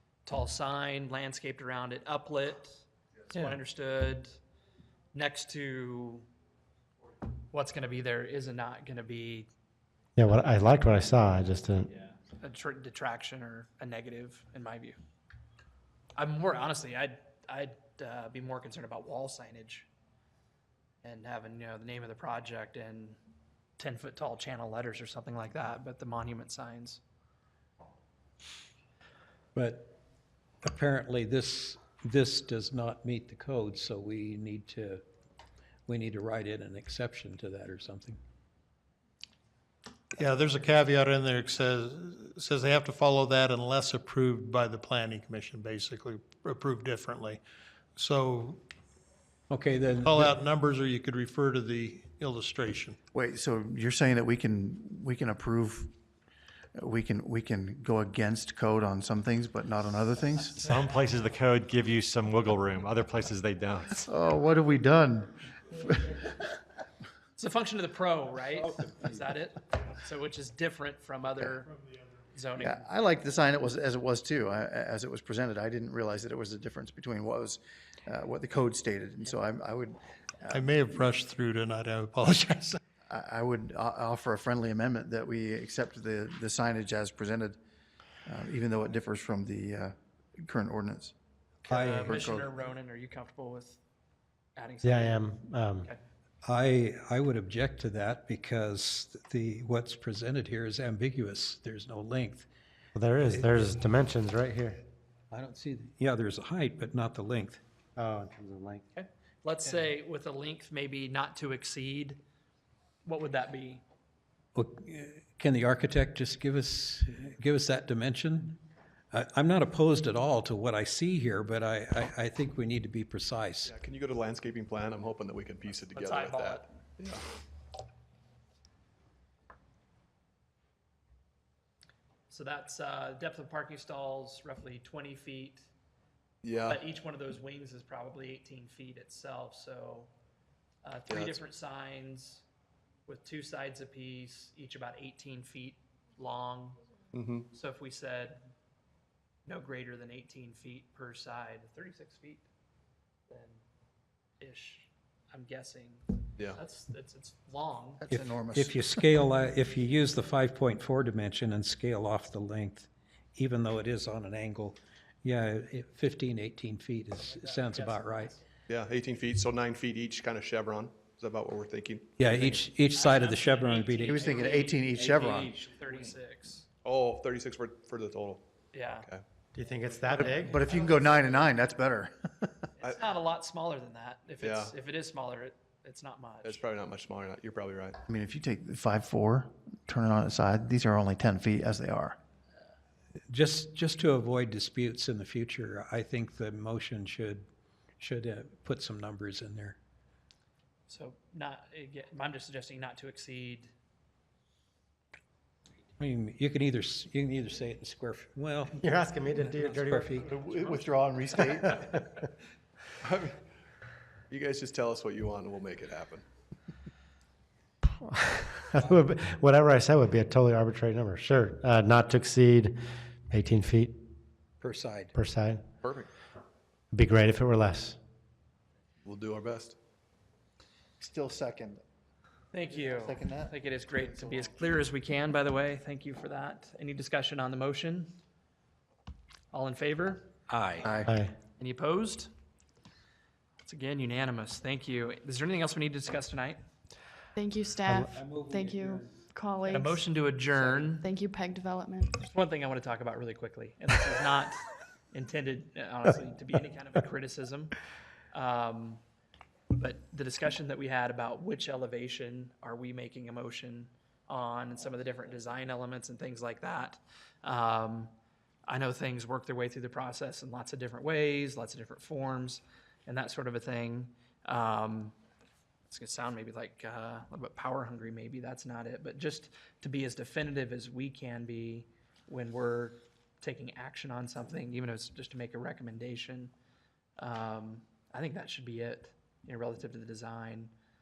tall sign landscaped around it, uplit, that's what I Yeah. understood, next to what's going to be there is not going to be Yeah, what I liked what I saw. I just didn't. a tr- detraction or a negative, in my view. I'm more, honestly, I'd, I'd uh, be more concerned about wall signage and having, you know, the name of the project and 10-foot-tall channel letters or something like that, but the monument signs. But apparently this, this does not meet the code, so we need to, we need to write in an exception to that or something. Yeah, there's a caveat in there that says, says they have to follow that unless approved by the planning commission, basically, approved differently. So Okay, then, call out numbers or you could refer to the illustration. Wait, so you're saying that we can, we can approve, we can, we can go against code on some things, but not on other things? Some places the code give you some wiggle room, other places they don't. Oh, what have we done? It's a function of the pro, right? Is that it? So which is different from other zoning. Yeah, I like the sign it was, as it was too, I- as it was presented. I didn't realize that it was a difference between what was, uh, what the code stated. And so I, I would, I may have rushed through tonight, I apologize. I, I would o- offer a friendly amendment that we accept the, the signage as presented, uh, even though it differs from the, uh, current ordinance. I, Uh, Commissioner Ronan, are you comfortable with adding something? Yeah, I am. Um, I, I would object to that because the, what's presented here is ambiguous. There's no length. well, there is. There's dimensions right here. I don't see, the- yeah, there's a height, but not the length. Oh, in terms of length. Okay. Let's say with a length maybe not to exceed, what would that be? Well, Can the architect just give us, give us that dimension? I, I'm not opposed at all to what I see here, but I, I, I think we need to be precise. Yeah, can you go to landscaping plan? I'm hoping that we can piece it Let's together with eyeball that. So that's uh, depth of parking stalls roughly 20 feet, Yeah, but each one of those wings is probably 18 feet itself, so uh, three that's- different signs with two sides apiece, each about 18 feet long. Mm-hmm. So if we said no greater than 18 feet per side, 36 feet, then ish, I'm guessing. yeah. That's, it's, it's long. That's enormous. If you scale, uh, if you use the 5.4 dimension and scale off the length, even though it is on an angle, yeah, it- 15, 18 feet is, sounds about right. Yeah, 18 feet, so nine feet each, kind of chevron. Is that about what we're thinking? Yeah, each, each side of the chevron would He be, was thinking 18 each Chevron, Thirty-six, Oh, 36 for, for the total. yeah. Okay. Do you think it's that big? but if you can go nine and nine, that's better. It's not a lot smaller than that. If it's, Yeah. if it is smaller, it, it's not It's much. probably not much smaller. than that. You're probably right. I mean, if you take the five, four, turn it on its side, these are only ten feet as they are. just, just to avoid disputes in the future, I think the motion should, should uh, put some numbers in there. So not, again, I'm just suggesting not to exceed, I mean, you can either, s- you can either say it in square, f- well, You're asking me to do your dirty square work. feet. Withdraw and restate. You guys just tell us what you want and we'll make it happen. Whatever I said would be a totally arbitrary number. Sure, uh, not to exceed 18 feet per side. per side. Perfect. It'd be great if it were less. We'll do our best. Still second. thank you. Second that? I think it is great to be as clear as we can, by the way. Thank you for that. Any discussion on the motion? All in favor? Aye. Aye. Any opposed? It's again unanimous. Thank you. Is there anything else we need to discuss tonight? Thank you, staff. Thank you, colleagues. A motion to adjourn. Thank you, PEG Development. There's one thing I want to talk about really quickly, and this is not intended, uh, honestly, to be any kind of a criticism. Um, But the discussion that we had about which elevation are we making a motion on and some of the different design elements and things like that. um, I know things work their way through the process in lots of different ways, lots of different forms, and that sort of a thing. Um, it's gonna sound maybe like uh, a little bit power hungry, maybe that's not it, but just to be as definitive as we can be when we're taking action on something, even if it's just to make a recommendation. Um, I think that should be it, you know, relative to the design,